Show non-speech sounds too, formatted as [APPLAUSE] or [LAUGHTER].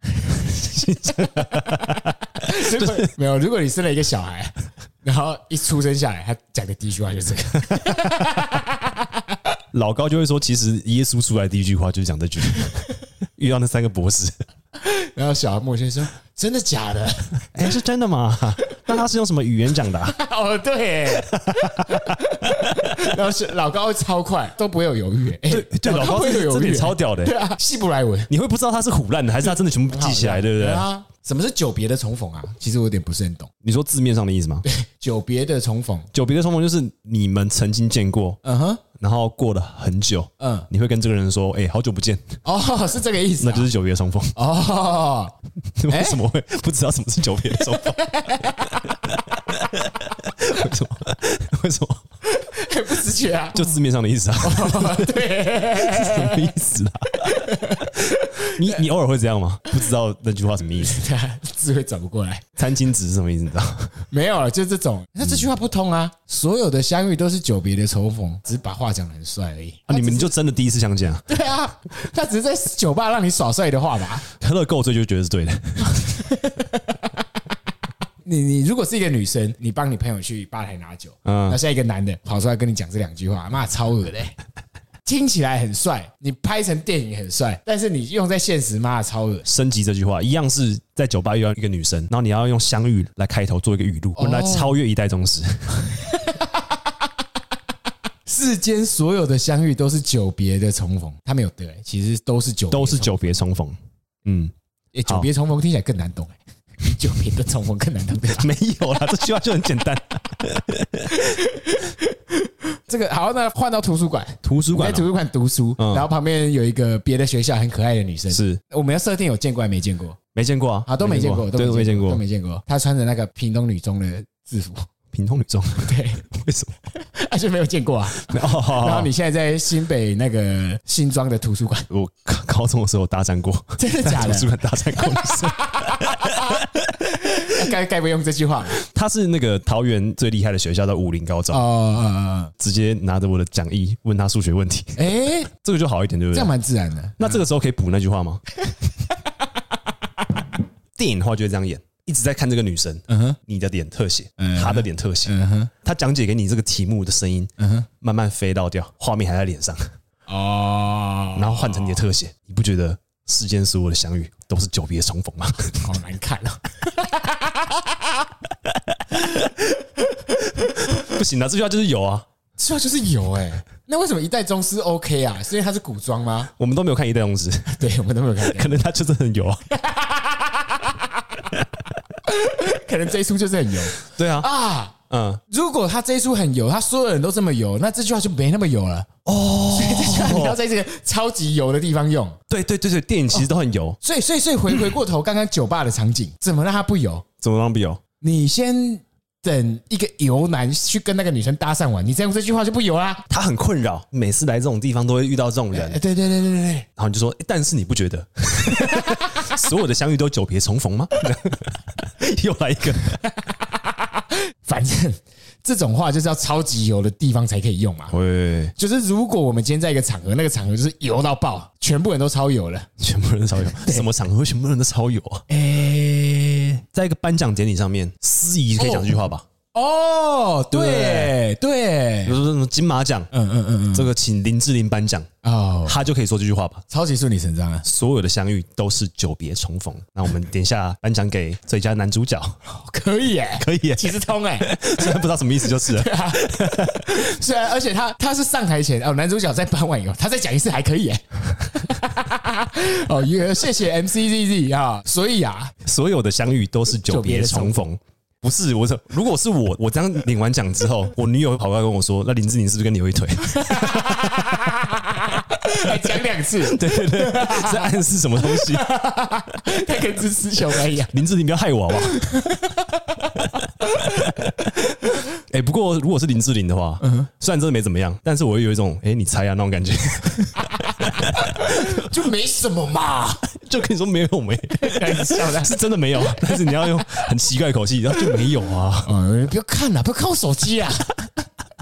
如果没有，如果你生了一个小孩，然后一出生下来，他讲的第一句话就是这个， [LAUGHS] 老高就会说，其实耶稣出来第一句话就是讲这句。遇到那三个博士，然后小孩莫先说：“真的假的哎、是真的吗？那他是用什么语言讲的、啊？”哦，对耶，然后是老高会超快，都不会有犹豫耶。哎 [LAUGHS] 对对，老高会这有犹个这豫点耶，[LAUGHS] 超屌的、对啊，希伯来文。你会不知道他是唬烂的，还是他真的全部记起来，对不对？啊，什么是久别的重逢啊？其实我有点不是很懂。你说字面上的意思吗？久别的重逢，久别的重逢就是你们曾经见过，嗯哼，然后过了很久，嗯，你会跟这个人说：“哎、好久不 [LAUGHS] 见。哦，是这个意”思那啊、就是久别的重逢。哦， [LAUGHS] [LAUGHS] 为什么会不知道什么是久别重逢？ [LAUGHS] 为什么？为什么？不直觉 [LAUGHS] 啊，就字面上的意思 [LAUGHS] 啊，对， [LAUGHS] 什么意思啊？ [LAUGHS] 你你偶尔会这样吗？不知道那句话什么意思？智慧转不过来，餐巾纸是什么意思？你知道？啊没有了，啊就这种。那这句话不通啊，所有的相遇都是久别的重逢，只是把话讲的很帅而已。 [LAUGHS] 啊，你们就真的第一次相见啊？对啊，他只是在酒吧让你耍帅的话吧。喝了够醉就觉得是对的，你你如果是一个女生，你帮你朋友去吧台拿酒，嗯那现在一个男的跑出来跟你讲这两句话，妈超恶的欸、听起来很帅，你拍成电影很帅，但是你用在现实，妈超恶升级这句话一样是在酒吧遇到一个女生，然后你要用相遇来开头做一个语录，哦来超越一代 [LAUGHS] 宗师。世间所有的相遇都是久别的重逢，他没有对，其实都是久别都是重久别重逢。 [LAUGHS] 嗯，诶久别重逢听起来更难懂、欸，比久别的重逢更难 [LAUGHS] 懂。对吧没有啦，这句话就很简单。这个好，那换到图书馆，图书我在馆啊哎图书馆读书，嗯然后旁边有一个别的学校很可爱的女生，是我们要设定有见过还没见过没见过啊，啊，都没见过，对，都没见都过。没见过。她穿着那个屏东女中的制服， [LAUGHS] 屏东女中对， [LAUGHS] 为什么？而且没有见过啊。然后你现在在新北那个新庄的图书馆， [LAUGHS] [LAUGHS] 我高高中的时候搭讪过，真的假 [LAUGHS] 在图书的？馆搭讪过女 [LAUGHS] 生。该该不用这句话吧他是那个桃园最厉害的学校，叫武林高哦招，哦哦。哦直接拿着我的讲义问他数学问题，哎，这个就好一点，对不这对样？蛮自然的。那这个时候可以补那句话 [LAUGHS] 吗？电影的话就会这样演，一直在看这个女生，嗯哼，你的脸特写，嗯她的脸特写，嗯哼，她讲解给你这个题目的声音，嗯哼，慢慢飞到掉，画面还在脸上，哦，然后换成你的特写，你不觉得世间所有的相遇都是久别重逢吗？ [LAUGHS] 好难看哦。 [LAUGHS] 不行啊，这句话就是有啊，这话就是有哎、那为什么一代宗师 OK 啊？是因为它是古装吗？ [LAUGHS] 我们都没有看《一代宗师》，对，我们都没有看 [LAUGHS] 见，可能他就是很油啊。可能这一出就是很油对啊，啊。嗯，如果他这一出很油，他所有人都这么油，那这句话就没那么油了。哦，所以这句话你要在这个超级油的地方用。 [LAUGHS] 对对对对，电影其实都很油，所以，所以，所以回回过头，刚刚酒吧的场景，怎么让他不油？怎么让不油？你先等一个油男去跟那个女生搭讪完，你再用这句话就不油啦。他很困扰，每次来这种地方都会遇到这种人，哎，对对对对对对，然后你就说，诶但是你不觉得 [LAUGHS] 所有的相遇都久别重逢吗？ [LAUGHS] 又来一个，反正这种话就是要超级油的地方才可以用嘛。喂，就是如果我们今天在一个场合，那个场合就是油到爆，全部人都超油了。全部人都超油，什么场合全部人都超油啊？诶，在一个颁奖典礼上面，司仪可以讲这句话吧？哦，对对比，如说什么金马奖，嗯嗯嗯这个请林志玲颁奖，嗯，哦，他就可以说这句话吧？超级顺理成章啊！所有的相遇都是久别重逢。那我们等一下颁奖给最佳男主角，可以耶，可以 [LAUGHS] 耶，其实通哎、虽然不知道什么意思就是了。虽然而且他他是上台前哦，男主角在颁完以后，他再讲一次还可以哎、 [LAUGHS] 哦，也谢谢 MCZZ 啊，所以啊，所有的相遇都是久别重逢。不是，我说如果是我， [LAUGHS] 我这样领完奖之后，我女友跑过来跟我说：“那林志玲是不是跟你有一腿 [LAUGHS] 还讲两次？” ，对对对，在暗示什么东 [LAUGHS] 西？他跟只雌雄而已啊。林志玲不要害我好不好？ [LAUGHS] 哎、不过如果是林志玲的话，虽然真的没怎么样，但是我会有一种哎、你猜啊那种感觉， [LAUGHS] [LAUGHS] 就没什么嘛，就跟你说没有 [LAUGHS] 没，哎笑的。是真的没有，啊但是你要用很奇怪的口气，然后就没有啊。嗯，不要看了，不要看我手机啊。